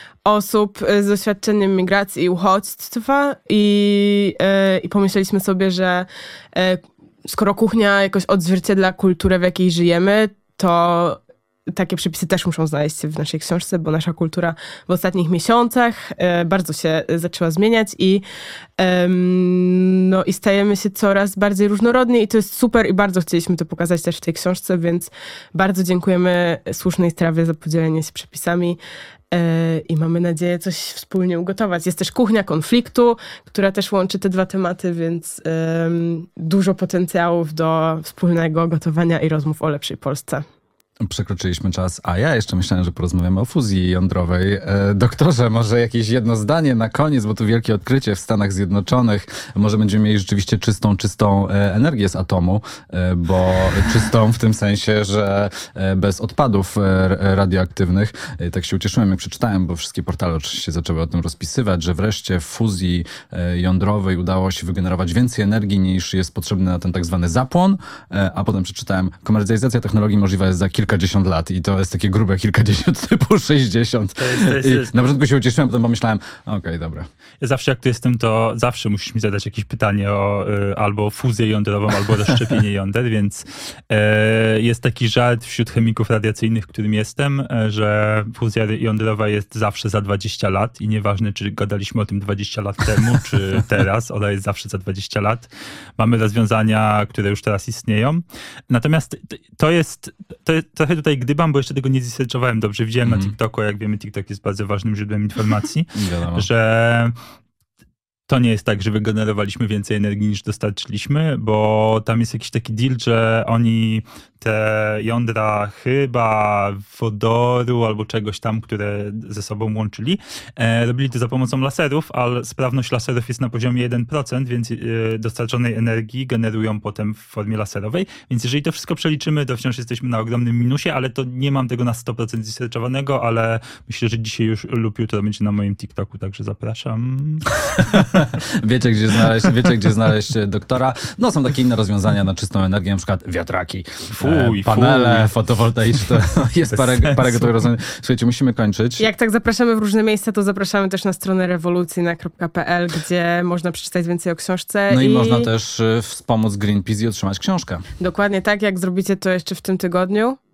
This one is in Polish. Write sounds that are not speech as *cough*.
osób z doświadczeniem migracji i uchodźstwa i, e, i pomyśleliśmy sobie, że e, skoro kuchnia jakoś odzwierciedla kulturę, w jakiej żyjemy, to takie przepisy też muszą znaleźć się w naszej książce, bo nasza kultura w ostatnich miesiącach e, bardzo się e, zaczęła zmieniać i, no, i stajemy się coraz bardziej różnorodni i to jest super i bardzo chcieliśmy to pokazać też w tej książce, więc bardzo dziękujemy Słusznej Strawie za podzielenie się przepisami e, i mamy nadzieję coś wspólnie ugotować. Jest też kuchnia konfliktu, która też łączy te dwa tematy, więc dużo potencjałów do wspólnego gotowania i rozmów o lepszej Polsce. Przekroczyliśmy czas, a ja jeszcze myślałem, że porozmawiamy o fuzji jądrowej. E, doktorze, może jakieś jedno zdanie na koniec, bo tu wielkie odkrycie w Stanach Zjednoczonych. Może będziemy mieli rzeczywiście czystą, czystą e, energię z atomu, e, bo czystą w tym sensie, że bez odpadów radioaktywnych. Tak się ucieszyłem, jak przeczytałem, bo wszystkie portale oczywiście zaczęły o tym rozpisywać, że wreszcie w fuzji jądrowej udało się wygenerować więcej energii niż jest potrzebny na ten tak zwany zapłon, a potem przeczytałem, komercjalizacja technologii możliwa jest za kilkadziesiąt lat i to jest takie grube kilkadziesiąt *laughs* typu 60. To jest- to jest- I jest- na początku się ucieszyłem, potem pomyślałem, okej, dobra. Ja zawsze jak tu jestem, to zawsze musisz mi zadać jakieś pytanie o y, albo fuzję jądrową, albo rozszczepienie *laughs* jąder, więc e, jest taki żart wśród chemików radiacyjnych, którym jestem, e, że fuzja jądrowa jest zawsze za 20 lat i nieważne, czy gadaliśmy o tym 20 lat temu, czy *laughs* teraz, ona jest zawsze za 20 lat. Mamy rozwiązania, które już teraz istnieją. Natomiast to jest, to jest trochę tutaj gdybam, bo jeszcze tego nie zresearchowałem dobrze. Widziałem na TikToku, jak wiemy, TikTok jest bardzo ważnym źródłem informacji *laughs* że to nie jest tak, że wygenerowaliśmy więcej energii niż dostarczyliśmy, bo tam jest jakiś taki deal, że oni te jądra chyba wodoru albo czegoś tam, które ze sobą łączyli, e, robili to za pomocą laserów, ale sprawność laserów jest na poziomie 1%, więc e, dostarczonej energii generują potem w formie laserowej. Więc jeżeli to wszystko przeliczymy, to wciąż jesteśmy na ogromnym minusie, ale to nie mam tego na 100% zresearchowanego, ale myślę, że dzisiaj już lub jutro będzie na moim TikToku, także zapraszam. *laughs* Wiecie, gdzie znaleźć, wiecie, gdzie znaleźć doktora. No, są takie inne rozwiązania na czystą energię, na przykład wiatraki, Fuj, e, panele fuj. fotowoltaiczne. *laughs* Jest parę, parę gotowych rozwiązań. Słuchajcie, musimy kończyć. Jak tak zapraszamy w różne miejsca, to zapraszamy też na stronę rewolucyjna.pl, gdzie można przeczytać więcej o książce. No i można też e, wspomóc Greenpeace i otrzymać książkę. Dokładnie tak, jak zrobicie to jeszcze w tym tygodniu,